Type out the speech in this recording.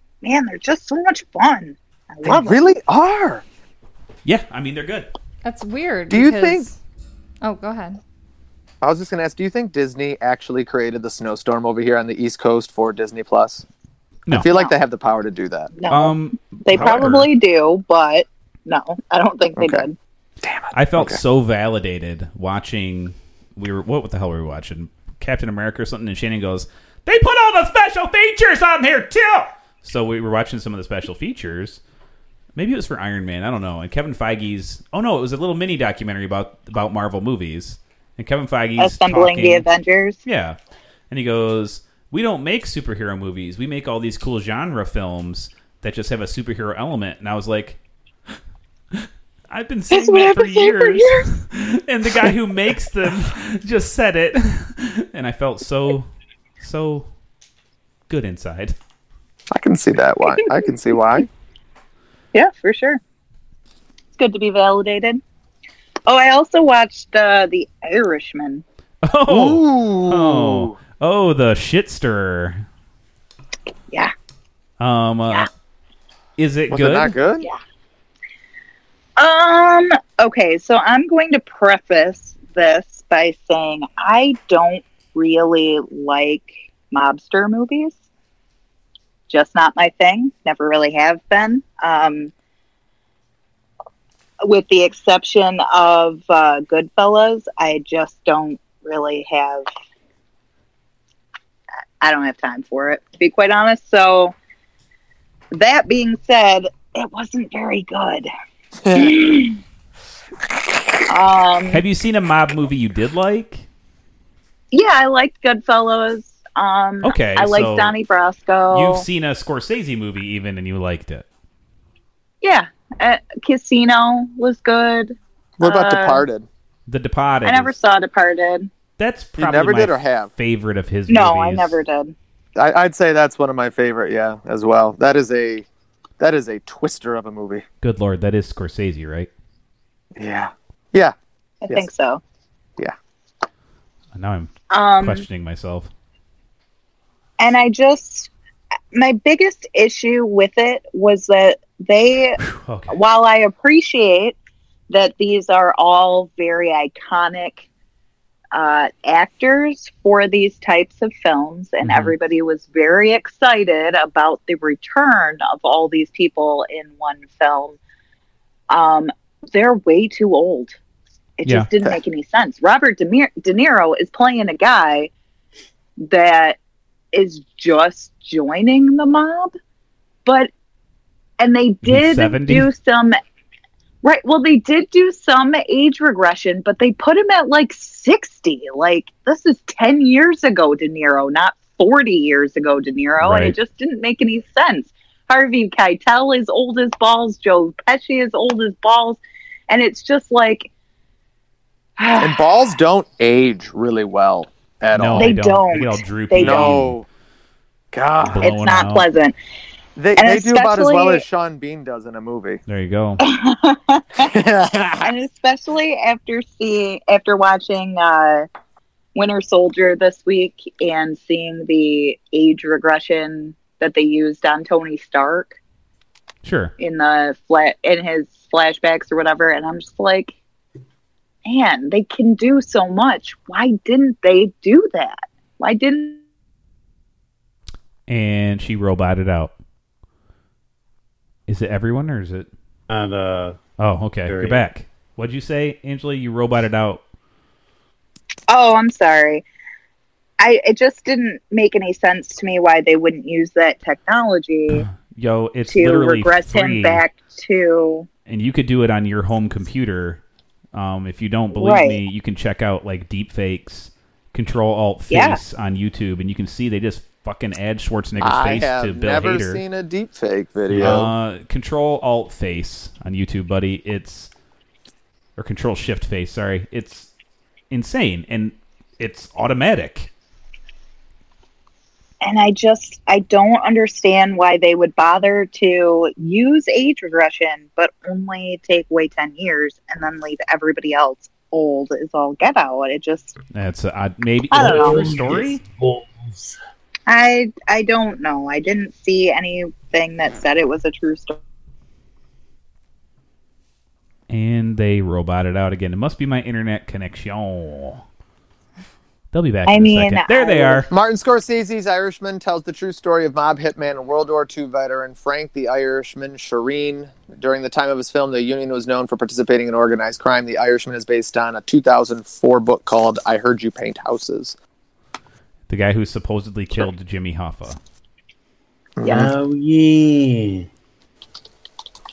man, they're just so much fun. I They love 'em. really are. Yeah, I mean they're good. That's weird. Do you because- Oh, go ahead. I was just gonna ask, do you think Disney actually created the snowstorm over here on the East Coast for Disney Plus? No. I feel like they have the power to do that. No, Um, they however- probably do, but no, I don't think they Okay. did. I felt Okay. so validated watching. We were what, the hell were we watching? Captain America or something? And Shannon goes, "They put all the special features on here too." So we were watching some of the special features. Maybe it was for Iron Man. I don't know. And Kevin Feige's. Oh no, it was a little mini documentary about about Marvel movies. And Kevin Feige's Assembling Oh, the talking- Avengers. Yeah. And he goes, We don't make superhero movies. We make all these cool genre films that just have a superhero element. And I was like, I've been saying what that I've for been saying years. for and the guy who makes them just said it. And I felt so, so good inside. I can see that why. I can see why. Yeah, for sure. It's good to be validated. Oh, I also watched uh, The Irishman. Oh, Ooh. oh, oh, the shit stirrer. Yeah. Um, uh, is it Was good? it not good? Yeah. Um. Okay, so I'm going to preface this by saying I don't really like mobster movies. Just not my thing. Never really have been. Um, with the exception of uh, Goodfellas, I just don't really have. I don't have time for it, to be quite honest. So, that being said, it wasn't very good. Um, Have you seen a mob movie you did like? yeah, I liked Goodfellas. Um, Okay, I liked so Donnie Brasco. You've seen a Scorsese movie even, and you liked it. yeah, uh, Casino was good. What about Uh, Departed? The Departed. I never is- saw Departed. That's You probably never my did or have? favorite of his. No, I movies. never did. I, I'd say that's one of my favorite. Yeah, as well. That is a that is a twister of a movie. Good lord, that is Scorsese, right? Yeah. Yeah. I Yes. think so. Now I'm Um, questioning myself. and I just my biggest issue with it was that they Phew, Okay. while I appreciate that these are all very iconic uh, actors for these types of films, and Mhm. everybody was very excited about the return of all these people in one film, um, they're way too old. It Yeah. just didn't make any sense. Robert De, Niro- De Niro is playing a guy that is just joining the mob, but and they did 70? do some right. Well, they did do some age regression, but they put him at like sixty. Like this is ten years ago, De Niro, not forty years ago, De Niro, and Right. it just didn't make any sense. Harvey Keitel is old as balls. Joe Pesci is old as balls, and it's just like And balls don't age really well at no, all. They don't. They don't. get all droopy. They and no. God. blown it's not out. pleasant. They, And they do about as well especially- as Sean Bean does in a movie. There you go. yeah. and especially after seeing after watching uh, Winter Soldier this week and seeing the age regression that they used on Tony Stark Sure. in the flat in his flashbacks or whatever, and I'm just like, man, they can do so much. Why didn't they do that? Why didn't And she roboted out. Is it everyone or is it? And, uh, Oh, okay. There You're you go. back. What'd you say, Angela? You roboted out. Oh, I'm sorry. I it just didn't make any sense to me why they wouldn't use that technology Yo, it's to literally regress free. him back to and you could do it on your home computer. Um, if you don't believe Right. me, you can check out like deepfakes, Control Alt Yeah. Face on YouTube, and you can see they just fucking add Schwarzenegger's I face have to Bill never Hader. seen a deep fake video. Uh, control Alt Face on YouTube, buddy. It's or Control Shift Face. Sorry, it's insane and it's automatic. And I just I don't understand why they would bother to use age regression, but only take away ten years and then leave everybody else old is all get out. It just That's a odd, maybe I don't Oh, true story. Balls. I I don't know. I didn't see anything that said it was a true story. And they roboted out again. It must be my internet connection. They'll be back. I in mean, a second. there they I- are. Martin Scorsese's Irishman tells the true story of mob hitman and World War II veteran Frank the Irishman Shireen. During the time of his film, the Union was known for participating in organized crime. The Irishman is based on a 2004 book called I Heard You Paint Houses. The guy who supposedly killed Jimmy Hoffa. Mm-hmm. Oh yeah.